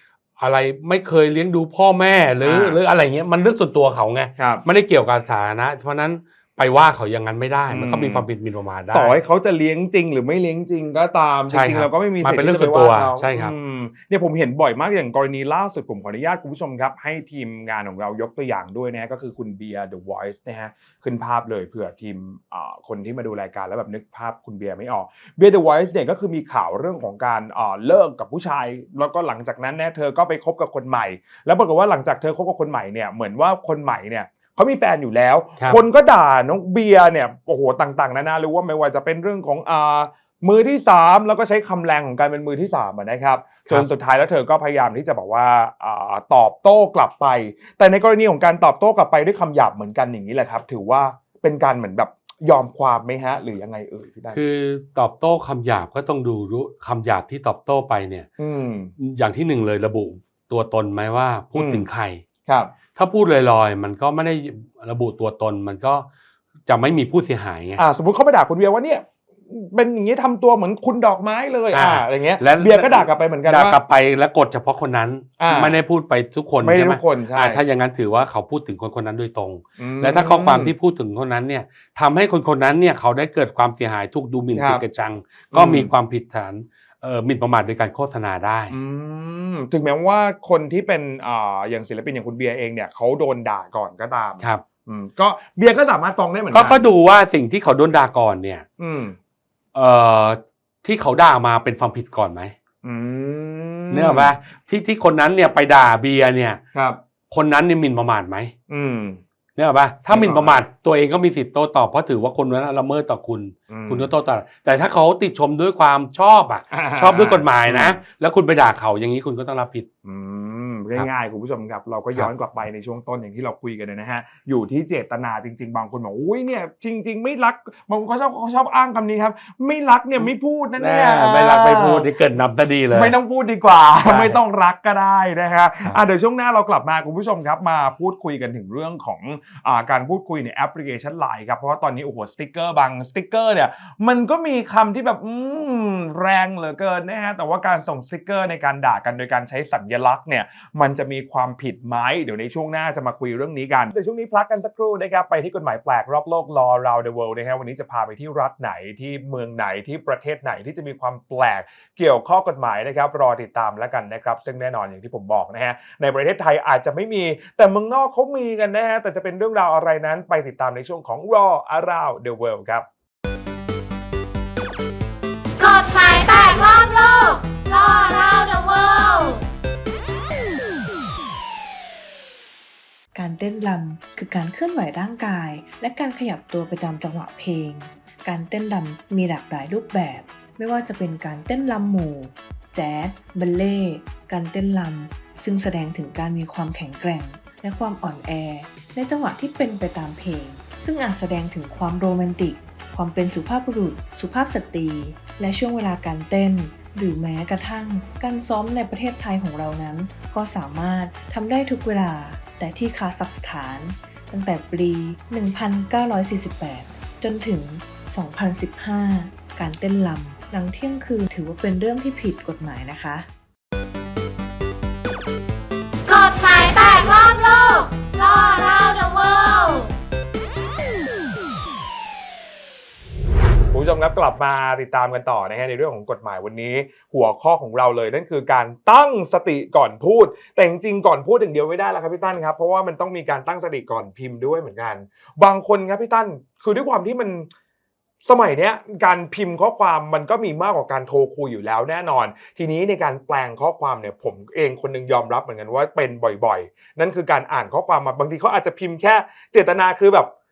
อะไรไม่เคยเลี้ยงดูพ่อแม่หรืออ่าหรืออะไรเงี้ยมันเรื่องส่วนตัวเขาไงครับไม่ได้เกี่ยวกับสาธารณะเพราะฉะนั้น ไปว่าเขาอย่างนั้นไม่ได้ มันก็อืมมีความผิดหมิ่นประมาทได้ ต่อให้เขาจะเลี้ยงจริงหรือไม่เลี้ยงจริงก็ตามจใช่ริงครับๆเราก็ไม่มีมันสิทเป็นธิ์เรื่องที่จะไปส่วนตัวว่าเขาใช่ครับอืมเนี่ยผมเห็นบ่อยมากอย่างกรณีล่าสุดผมขออนุญาตคุณผู้ชมครับ ให้ทีมงานของเรายกตัวอย่างด้วยนะฮะก็คือคุณเบียร์ The Voice นะฮะขึ้นภาพเลยเผื่อทีมอ่าคนที่มาดูรายการแล้วแบบนึกภาพคุณเบียร์ไม่ออกเบียร์ The Voice เนี่ยก็คือมีข่าวเรื่องของการอ่าเลิกกับผู้ชาย แล้วก็หลังจากนั้นเนี่ยเธอก็ไปคบกับคนใหม่ แล้วปรากฏว่าหลังจากเธอคบกับคนใหม่เนี่ยเหมือนว่าคนใหม่เนี่ย เขามีแฟนอยู่แล้วครับคนก็ด่าน้องเบียร์เนี่ยโอ้โหต่าง ๆนานาหรือว่าไม่ว่าจะเป็นเรื่องของอ่ามือที่สามแล้วก็ใช้คำแรงของการเป็นมือที่สามอะนะครับจนสุดท้ายแล้วเธอก็พยายามที่จะบอกว่าอ่าตอบโต้กลับไป แต่ในกรณีของการตอบโต้กลับไปด้วยคำหยาบเหมือนกันอย่างนี้แหละครับ ถือว่าเป็นการเหมือนแบบยอมความไหมฮะ หรือยังไงเอ่ยพี่ได้คือตอบโต้คำหยาบก็ต้องดูรู้คำหยาบที่ตอบโต้ไปเนี่ย อืมอย่างที่หนึ่งเลยระบุตัวตนไหมว่าพูดอืมถึงใครครับ ถ้าพูดลอยๆ มันก็ไม่ได้ระบุตัวตน มันก็จะไม่มีผู้เสียหายไง อ่าสมมติเขาไปด่าคุณเบียร์ว่าเนี่ยเป็นอย่างนี้ทำตัวเหมือนคุณดอกไม้เลยอ่าอ่าอย่างเงี้ยและเบียร์ก็ด่ากลับไปเหมือนกันด่าว่ากลับไปแล้วกดเฉพาะคนนั้นอ่าไม่ได้พูดไปทุกคนไม่ได้ใช่ไหมทุกคนใช่อ่าถ้าอย่างนั้นถือว่าเขาพูดถึงคนคนนั้นโดยตรงอืมและถ้าข้อความที่พูดถึงคนนั้นเนี่ยทำให้คนคนนั้นเนี่ยเขาได้เกิดความเสียหายถูกดูหมิ่นครับถูกกระจัง ก็อืมมีความผิดฐานเอ่อ หมิ่นประมาทโดยการโฆษณาได้อืมถึงแม้ว่าคนที่เป็นอ่าอย่างศิลปินอย่างคุณเบียร์เองเนี่ยเขาโดนด่าก่อนก็ตามครับอืมก็เบียร์ก็สามารถฟ้องได้เหมือนก็กัก็ดูว่าสิ่งที่เขาโดนด่าก่อนเนี่ยอืมเอ่อที่เขาด่ามาเป็นความผิดก่อนไหมอืมเนี่ยป่ะที่ที่คนนั้นเนี่ยไปด่าเบียร์เนี่ย ครับ คนนั้นเนี่ยหมิ่นประมาทไหมอืม เนี่ยป่ะถ้าหมิ่นไม่ประมาทตัวเองก็มีสิทธิ์โต้ตอบเพราะถือว่าคนนั้นละเมิดต่อคุณอืมคุณก็โต้ตอบแต่ถ้าเขาติดชมด้วยความชอบอะอ่าชอบด้วยกฎหมายนะ แล้วคุณไปด่าเขาอย่างนี้คุณก็ต้องรับผิดอืม ง่ายๆคุณผู้ชมครับ เราก็ย้อนกลับไปในช่วงต้นอย่างที่เราคุยกันเลยนะฮะอยู่ที่เจตนาจริง ๆ บางคนบอกอุ้ยเนี่ยจริง ๆ ไม่รักบางคนเขาชอบเขาชอบอ้างคำนี้ครับ ไม่รักเนี่ยไม่พูดนะแน่เนี่ยไม่รักไม่พูดนี่เกิดนำซะดีเลย ไม่ต้องพูดดีกว่าใช่ไม่ต้องรักก็ได้นะฮะครับอะเดี๋ยวช่วงหน้าเรากลับมาคุณผู้ชมครับ มาพูดคุยกันถึงเรื่องของอ่าการพูดคุยในแอปพลิเคชันไลน์ครับเพราะว่าตอนนี้โอ้โหสติกเกอร์บางสติกเกอร์เนี่ยมันก็มีคำที่แบบอืมแรงเหลือเกินนะฮะแต่ว่าการส่งสติกเกอร์ในการด่ากันโดยการใช้สัญลักษณ์เนี่ยมันจะมีความผิดไหมเดี๋ยวในช่วงหน้าจะมาคุยเรื่องนี้กันแต่ช่วงนี้พักกันสักครู่นะครับไปที่กฎหมายแปลกรอบโลก law around the world นะฮะวันนี้จะพาไปที่รัฐไหนที่เมืองไหนที่ประเทศไหนที่จะมีความแปลกเกี่ยวข้อกฎหมายนะครับรอติดตามแล้วกันนะครับ ซึ่งแน่นอนอย่างที่ผมบอกนะฮะในประเทศไทยอาจจะไม่มี แต่เมืองนอกเขามีกันนะฮะแต่จะเป็นเรื่องราวอะไรนั้นไปติดตามในช่วงของ Raw Around the World ครับกฎหมายแตกรอบโลก การเต้นรำคือการเคลื่อนไหวร่างกาย และการขยับตัวไปตามจังหวะเพลง การเต้นรำมีหลากหลายรูปแบบ ไม่ว่าจะเป็นการเต้นรำหมู่ แจ๊สบัลเล่การเต้นรำซึ่งแสดงถึงการมีความแข็งแกร่ง และความอ่อนแอ ในจังหวะที่เป็นไปตามเพลง ซึ่งอาจแสดงถึงความโรแมนติก ความเป็นสุภาพบุรุษ สุภาพสตรี และช่วงเวลาการเต้นหรือแม้กระทั่ง การซ้อมในประเทศไทยของเรานั้น ก็สามารถทำได้ทุกเวลา แต่ที่คาซัคสถาน ตั้งแต่ปี 1948 จนถึง 2015 การเต้นลำหลังเที่ยงคืนถือว่าเป็นเรื่องที่ผิดกฎหมายนะคะ กฎหมาย ผู้ชมครับกลับมาติดตามกันต่อนะฮะในเรื่องของกฎหมายวันนี้ หัวข้อของเราเลยนั่นคือการตั้งสติก่อนพูด แต่จริงๆก่อนพูดอย่างเดียวไม่ได้แล้วครับพี่ตั้นครับเพราะว่ามันต้องมีการตั้งสติก่อนพิมพ์ด้วยเหมือนกัน บางคนครับพี่ตั้นคือด้วยความที่มันสมัยเนี้ยการพิมพ์ข้อความมันก็มีมากกว่าการโทรคุยอยู่แล้วแน่นอน ทีนี้ในการแปลงข้อความเนี่ยผมเองคนหนึงยอมรับเหมือนกันว่าเป็นบ่อยๆ นั่นคือการอ่านข้อความมาบางทีเขาอาจจะพิมพ์แค่เจตนาคือแบบ